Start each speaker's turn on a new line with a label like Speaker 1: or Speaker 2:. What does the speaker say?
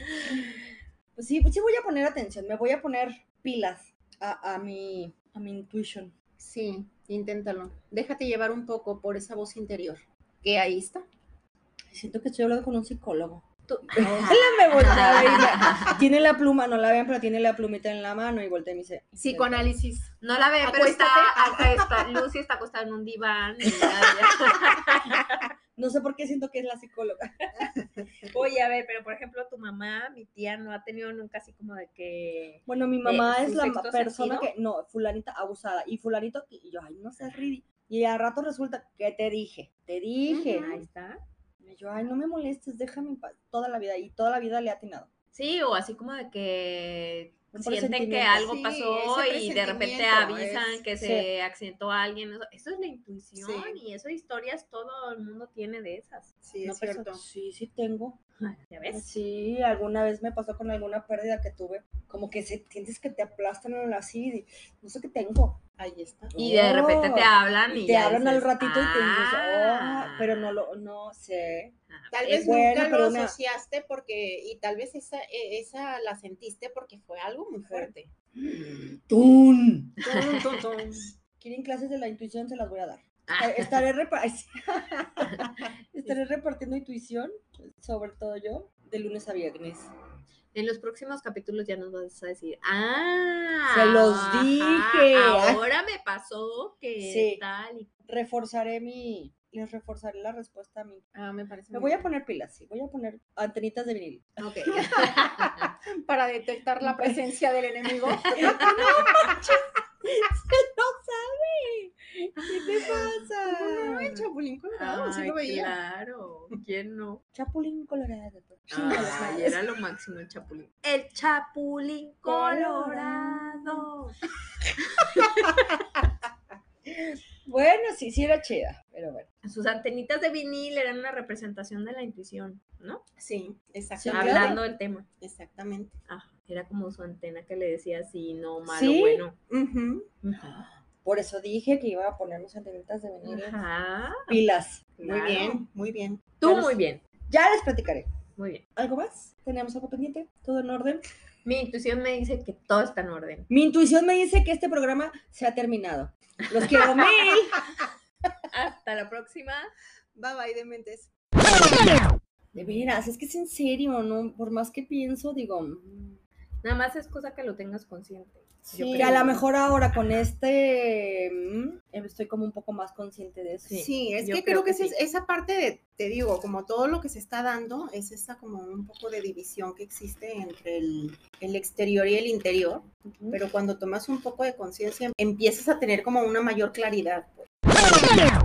Speaker 1: pues sí, pues sí voy a poner atención, me voy a poner pilas a, a mi a mi intuition.
Speaker 2: Sí, inténtalo. Déjate llevar un poco por esa voz interior. Que ahí está.
Speaker 1: Siento que estoy hablando con un psicólogo.
Speaker 3: Tú-
Speaker 1: Él me voltea a ver y ya- Tiene la pluma, no la vean, pero tiene la plumita en la mano y voltea y me dice.
Speaker 2: Psicoanálisis.
Speaker 3: No la ve, pero está,
Speaker 2: Acuéstate.
Speaker 3: está- Lucy está acostada en un diván. y ya-
Speaker 1: No sé por qué siento que es la psicóloga.
Speaker 3: Oye, a ver, pero por ejemplo, tu mamá, mi tía, no ha tenido nunca así como de que.
Speaker 1: Bueno, mi mamá
Speaker 3: Eh,
Speaker 1: es
Speaker 3: ¿su
Speaker 1: la ma-
Speaker 3: sexto
Speaker 1: persona
Speaker 3: sentido?
Speaker 1: que, no, fulanita abusada y fulanito, que- y yo, ay, no seas ridículo. Y al rato resulta, que te dije? Te dije.
Speaker 3: Ahí está.
Speaker 1: Y yo, ay, no me molestes, déjame en paz. Toda la vida, y toda la vida le ha atinado.
Speaker 3: Sí, o así como de que
Speaker 1: Un
Speaker 3: sienten que
Speaker 1: presentimiento.
Speaker 3: algo
Speaker 2: Sí,
Speaker 3: pasó
Speaker 2: ese
Speaker 3: y de repente
Speaker 2: presentimiento
Speaker 3: avisan
Speaker 2: es-
Speaker 3: que
Speaker 1: sí.
Speaker 3: se accidentó alguien. Eso, eso es la intuición
Speaker 2: Sí.
Speaker 3: y eso historias todo el mundo tiene de esas.
Speaker 2: Sí, es
Speaker 1: No, pero
Speaker 2: cierto.
Speaker 1: Sí, sí tengo.
Speaker 3: ¿Ya ves?
Speaker 1: Sí, alguna vez me pasó con alguna pérdida que tuve. Como que se, sientes que te aplastan en la silla y no sé qué tengo.
Speaker 2: Ahí está.
Speaker 3: Y de repente te
Speaker 1: Oh.
Speaker 3: hablan y,
Speaker 1: Y te
Speaker 3: ya
Speaker 1: hablan al
Speaker 3: dices,
Speaker 1: ratito y te dices,
Speaker 3: "Ah".
Speaker 1: oh, pero no lo, no sé.
Speaker 3: Ajá.
Speaker 2: Tal
Speaker 1: Es
Speaker 2: vez
Speaker 1: bueno,
Speaker 2: nunca lo
Speaker 1: pero una-
Speaker 2: asociaste porque, y tal vez esa, e- esa la sentiste porque fue algo muy fuerte.
Speaker 1: ¡Tun!
Speaker 2: Tum, tum, tum.
Speaker 1: ¿Quieren clases de la intuición? Se las voy a dar. Eh,
Speaker 3: Ah.
Speaker 1: Estaré, repa- Ay, sí. Estaré repartiendo intuición, sobre todo yo, de lunes a viernes.
Speaker 3: En los próximos capítulos ya nos vas a decir, ah,
Speaker 1: Se los
Speaker 3: ajá,
Speaker 1: dije.
Speaker 3: Ahora me pasó que
Speaker 1: Sí.
Speaker 3: tal y
Speaker 1: Reforzaré mi, les reforzaré la respuesta a mi
Speaker 2: Ah, me parece.
Speaker 1: Me
Speaker 2: muy
Speaker 1: voy a
Speaker 2: bien.
Speaker 1: poner pilas, sí. Voy a poner antenitas de vinil.
Speaker 2: Ok. Para detectar la presencia del enemigo.
Speaker 1: ¿Qué te pasa?
Speaker 2: No, el chapulín colorado, sí
Speaker 3: Ay,
Speaker 2: lo veía.
Speaker 3: Claro, ¿quién no?
Speaker 1: Chapulín colorado.
Speaker 2: Ah,
Speaker 1: Chinga la
Speaker 3: Ay,
Speaker 1: madre.
Speaker 3: era lo máximo el chapulín. El chapulín colorado.
Speaker 1: Bueno, sí, sí era chida, pero bueno.
Speaker 3: Sus antenitas de vinil eran una representación de la intuición, ¿no?
Speaker 2: Sí,
Speaker 1: Sí,
Speaker 2: exactamente.
Speaker 1: claro.
Speaker 3: Hablando del tema.
Speaker 2: Exactamente.
Speaker 3: Ajá, era como su antena que le decía sí, no, malo,
Speaker 1: Sí.
Speaker 3: bueno.
Speaker 2: Ujú.
Speaker 1: Por eso dije que iba a poner mis antenitas de vinil.
Speaker 3: Ajá.
Speaker 1: Pilas.
Speaker 2: Muy
Speaker 3: claro.
Speaker 2: bien, muy bien.
Speaker 3: Tú
Speaker 1: Pero
Speaker 3: muy
Speaker 1: sí.
Speaker 3: bien,
Speaker 1: Ya les platicaré.
Speaker 3: muy bien.
Speaker 1: ¿Algo más? ¿Teníamos algo pendiente? ¿Todo en orden?
Speaker 3: Mi intuición me dice que todo está en orden.
Speaker 1: Mi intuición me dice que este programa se ha terminado. Los quiero mil.
Speaker 3: Hasta la próxima.
Speaker 2: Bye bye, dementes.
Speaker 1: De veras, es que es en serio, ¿no? Por más que pienso, digo... mm,
Speaker 3: Nada más es cosa que lo tengas consciente. Yo
Speaker 1: Sí,
Speaker 3: creo.
Speaker 1: a lo mejor ahora con este mm, estoy como un poco más consciente de eso.
Speaker 2: Sí,
Speaker 3: Sí,
Speaker 2: es que
Speaker 3: yo
Speaker 2: creo,
Speaker 3: creo
Speaker 2: que, esa
Speaker 3: que
Speaker 2: es- esa parte de, te digo, como todo lo que se está dando, es esta como un poco de división que existe entre el, el exterior y el interior,
Speaker 1: Ujú.
Speaker 2: pero cuando tomas un poco de conciencia empiezas a tener como una mayor claridad. pues.